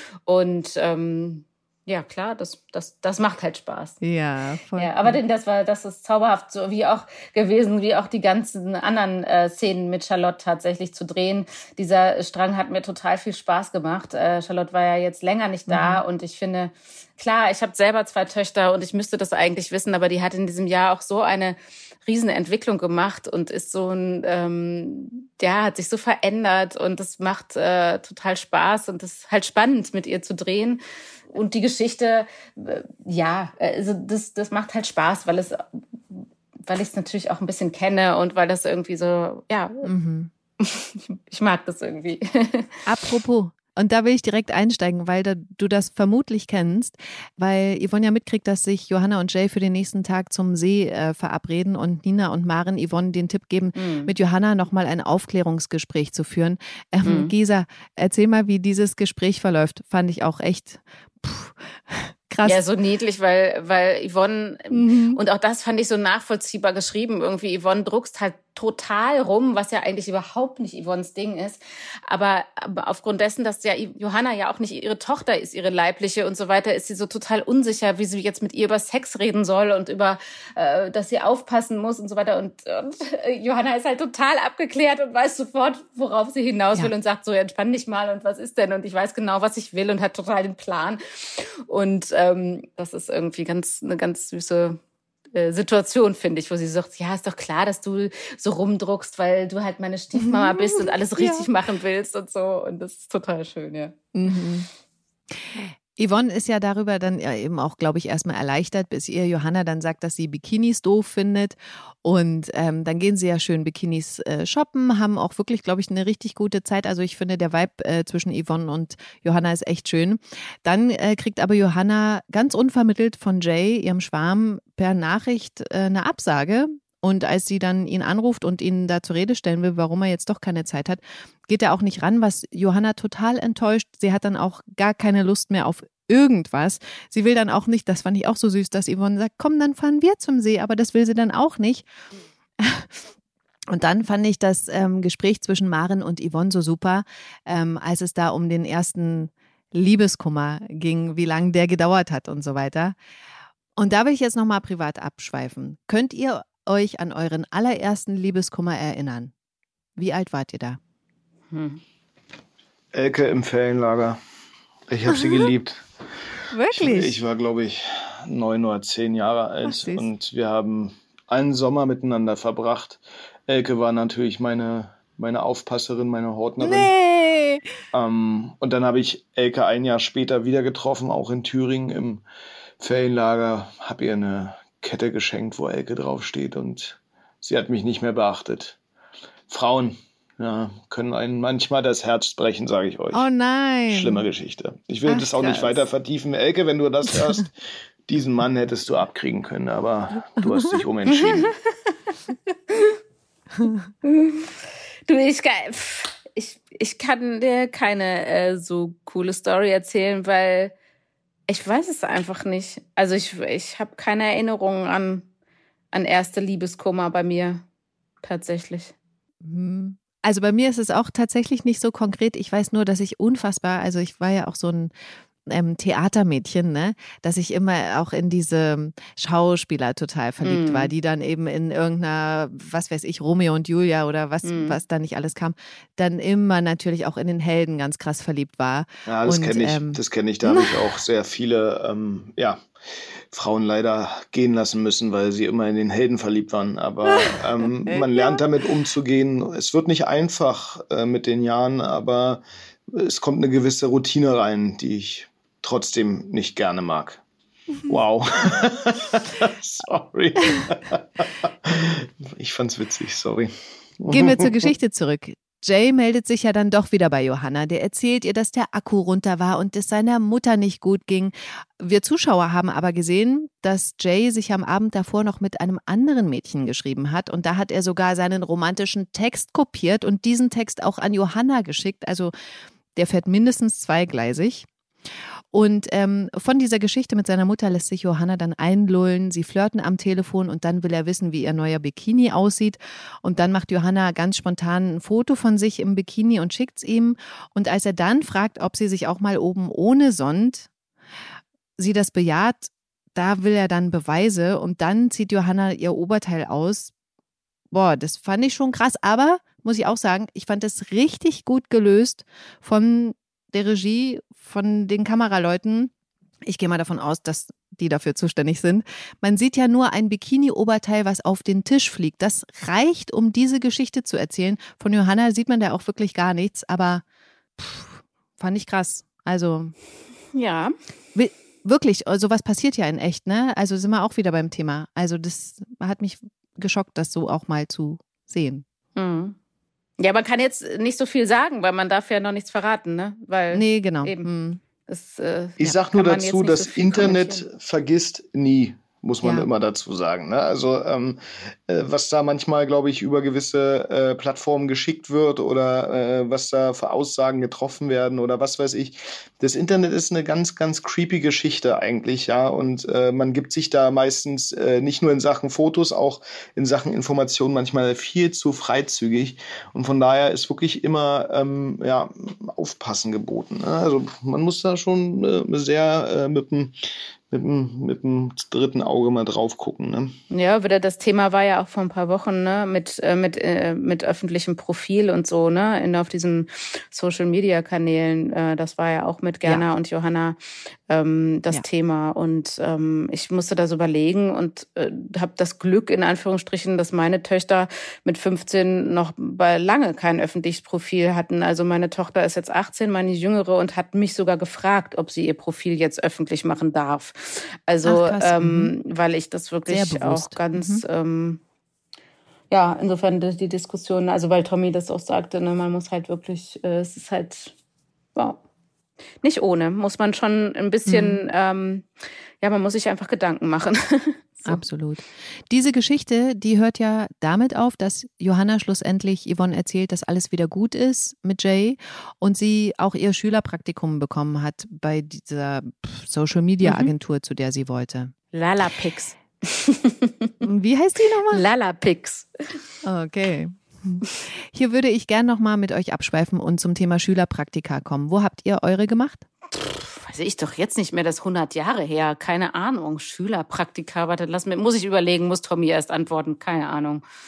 Und ähm, ja, klar, das, das, das macht halt Spaß. Ja, voll. Ja, aber denn das war, das ist zauberhaft, so wie auch gewesen, wie auch die ganzen anderen äh, Szenen mit Charlotte tatsächlich zu drehen. Dieser Strang hat mir total viel Spaß gemacht. Äh, Charlotte war ja jetzt länger nicht da mhm. und ich finde, klar, ich habe selber zwei Töchter und ich müsste das eigentlich wissen, aber die hat in diesem Jahr auch so eine Riesenentwicklung gemacht und ist so ein, ähm, ja, hat sich so verändert und das macht äh, total Spaß und das ist halt spannend, mit ihr zu drehen. Und die Geschichte, äh, ja, also das, das macht halt Spaß, weil es, weil ich es natürlich auch ein bisschen kenne und weil das irgendwie so, ja, mhm. ich mag das irgendwie. Apropos, Und da will ich direkt einsteigen, weil da, du das vermutlich kennst, weil Yvonne ja mitkriegt, dass sich Johanna und Jay für den nächsten Tag zum See äh, verabreden und Nina und Maren Yvonne den Tipp geben, mhm. mit Johanna nochmal ein Aufklärungsgespräch zu führen. Ähm, mhm. Gisa, erzähl mal, wie dieses Gespräch verläuft. Fand ich auch echt. Pff, krass. Ja, so niedlich, weil, weil Yvonne, mhm. und auch das fand ich so nachvollziehbar geschrieben, irgendwie Yvonne druckst halt total rum, was ja eigentlich überhaupt nicht Yvonnes Ding ist. Aber, aber aufgrund dessen, dass ja Johanna ja auch nicht ihre Tochter ist, ihre leibliche und so weiter, ist sie so total unsicher, wie sie jetzt mit ihr über Sex reden soll und über, äh, dass sie aufpassen muss und so weiter. Und, und äh, Johanna ist halt total abgeklärt und weiß sofort, worauf sie hinaus ja. will und sagt so, entspann dich mal und was ist denn? Und ich weiß genau, was ich will und hat total den Plan. Und ähm, das ist irgendwie ganz eine ganz süße äh, Situation, finde ich, wo sie sagt, ja, ist doch klar, dass du so rumdruckst, weil du halt meine Stiefmama bist und alles richtig ja. machen willst und so. Und das ist total schön, ja. Mhm. Yvonne ist ja darüber dann eben auch, glaube ich, erstmal erleichtert, bis ihr Johanna dann sagt, dass sie Bikinis doof findet. Und ähm, dann gehen sie ja schön Bikinis äh, shoppen, haben auch wirklich, glaube ich, eine richtig gute Zeit. Also ich finde, der Vibe äh, zwischen Yvonne und Johanna ist echt schön. Dann äh, kriegt aber Johanna ganz unvermittelt von Jay, ihrem Schwarm, per Nachricht äh, eine Absage. Und als sie dann ihn anruft und ihn da zur Rede stellen will, warum er jetzt doch keine Zeit hat, geht er auch nicht ran, was Johanna total enttäuscht. Sie hat dann auch gar keine Lust mehr auf irgendwas. Sie will dann auch nicht, das fand ich auch so süß, dass Yvonne sagt, komm, dann fahren wir zum See, aber das will sie dann auch nicht. Und dann fand ich das ähm, Gespräch zwischen Maren und Yvonne so super, ähm, als es da um den ersten Liebeskummer ging, wie lange der gedauert hat und so weiter. Und da will ich jetzt nochmal privat abschweifen. Könnt ihr euch an euren allerersten Liebeskummer erinnern? Wie alt wart ihr da? Hm. Elke im Ferienlager. Ich habe sie geliebt. Wirklich? Ich, ich war, glaube ich, neun oder zehn Jahre alt Ach, und wir haben einen Sommer miteinander verbracht. Elke war natürlich meine, meine Aufpasserin, meine Hortnerin. Nee. Ähm, und dann habe ich Elke ein Jahr später wieder getroffen, auch in Thüringen im Ferienlager. Habe ihr eine Kette geschenkt, wo Elke draufsteht und sie hat mich nicht mehr beachtet. Frauen ja, können einen manchmal das Herz brechen, sage ich euch. Oh nein. Schlimme Geschichte. Ich will Ach, das auch krass. nicht weiter vertiefen. Elke, wenn du das hörst, diesen Mann hättest du abkriegen können, aber du hast dich umentschieden. du, ich, ich, ich kann dir keine äh, so coole Story erzählen, weil ich weiß es einfach nicht. Also ich, ich habe keine Erinnerungen an, an erste Liebeskummer bei mir. Tatsächlich. Mhm. Also bei mir ist es auch tatsächlich nicht so konkret. Ich weiß nur, dass ich unfassbar, also ich war ja auch so ein ähm, Theatermädchen, ne, dass ich immer auch in diese Schauspieler total verliebt mm. war, die dann eben in irgendeiner, was weiß ich, Romeo und Julia oder was, mm. was da nicht alles kam, dann immer natürlich auch in den Helden ganz krass verliebt war. Ja, das kenne ich, ähm, das kenne ich, da habe ich auch sehr viele, ähm, ja, Frauen leider gehen lassen müssen, weil sie immer in den Helden verliebt waren. Aber ähm, man lernt damit umzugehen. Es wird nicht einfach äh, mit den Jahren, aber es kommt eine gewisse Routine rein, die ich trotzdem nicht gerne mag. Mhm. Wow. sorry. ich fand's witzig, sorry. Gehen wir zur Geschichte zurück. Jay meldet sich ja dann doch wieder bei Johanna. Der erzählt ihr, dass der Akku runter war und es seiner Mutter nicht gut ging. Wir Zuschauer haben aber gesehen, dass Jay sich am Abend davor noch mit einem anderen Mädchen geschrieben hat. Und da hat er sogar seinen romantischen Text kopiert und diesen Text auch an Johanna geschickt. Also der fährt mindestens zweigleisig. Und ähm, von dieser Geschichte mit seiner Mutter lässt sich Johanna dann einlullen. Sie flirten am Telefon und dann will er wissen, wie ihr neuer Bikini aussieht. Und dann macht Johanna ganz spontan ein Foto von sich im Bikini und schickt es ihm. Und als er dann fragt, ob sie sich auch mal oben ohne sonnt, sie das bejaht, da will er dann Beweise und dann zieht Johanna ihr Oberteil aus. Boah, das fand ich schon krass, aber muss ich auch sagen, ich fand es richtig gut gelöst von der Regie, von den Kameraleuten. Ich gehe mal davon aus, dass die dafür zuständig sind. Man sieht ja nur ein Bikini-Oberteil, was auf den Tisch fliegt. Das reicht, um diese Geschichte zu erzählen. Von Johanna sieht man da auch wirklich gar nichts, aber pff, fand ich krass. Also. Ja. Wirklich, sowas passiert ja in echt, ne? Also sind wir auch wieder beim Thema. Also das hat mich geschockt, das so auch mal zu sehen. Mhm. Ja, man kann jetzt nicht so viel sagen, weil man darf ja noch nichts verraten, ne? Weil nee, genau. Eben. Hm. Das, äh, ich ja, sag nur dazu, das so Internet vergisst nie muss man ja. immer dazu sagen. Ne? Also ähm, äh, was da manchmal, glaube ich, über gewisse äh, Plattformen geschickt wird oder äh, was da für Aussagen getroffen werden oder was weiß ich. Das Internet ist eine ganz, ganz creepy Geschichte eigentlich, ja. Und äh, man gibt sich da meistens äh, nicht nur in Sachen Fotos, auch in Sachen Informationen manchmal viel zu freizügig. Und von daher ist wirklich immer ähm, ja, Aufpassen geboten. Ne? Also man muss da schon äh, sehr äh, mit dem mit dem, mit dem dritten Auge mal drauf gucken. Ne? Ja, wieder das Thema war ja auch vor ein paar Wochen, ne, mit, äh, mit, äh, mit öffentlichem Profil und so, ne, in, auf diesen Social Media Kanälen. Äh, das war ja auch mit Gerner ja. und Johanna ähm, das ja. Thema. Und ähm, ich musste das überlegen und äh, habe das Glück, in Anführungsstrichen, dass meine Töchter mit 15 noch bei lange kein öffentliches Profil hatten. Also meine Tochter ist jetzt 18, meine Jüngere, und hat mich sogar gefragt, ob sie ihr Profil jetzt öffentlich machen darf. Also, Ach, ähm, mhm. weil ich das wirklich auch ganz, mhm. ähm, ja, insofern die Diskussion, also weil Tommy das auch sagte, ne, man muss halt wirklich, äh, es ist halt, wow, nicht ohne, muss man schon ein bisschen, mhm. ähm, ja, man muss sich einfach Gedanken machen. so. Absolut. Diese Geschichte, die hört ja damit auf, dass Johanna schlussendlich Yvonne erzählt, dass alles wieder gut ist mit Jay und sie auch ihr Schülerpraktikum bekommen hat bei dieser Social Media mhm. Agentur, mhm. zu der sie wollte. Lalapix. Wie heißt die nochmal? Lalapix. Okay. Hier würde ich gern nochmal mit euch abschweifen und zum Thema Schülerpraktika kommen. Wo habt ihr eure gemacht? Weiß ich doch jetzt nicht mehr, das 100 Jahre her. Keine Ahnung. Schülerpraktika, warte, lass mir, muss ich überlegen, muss Tommy erst antworten. Keine Ahnung.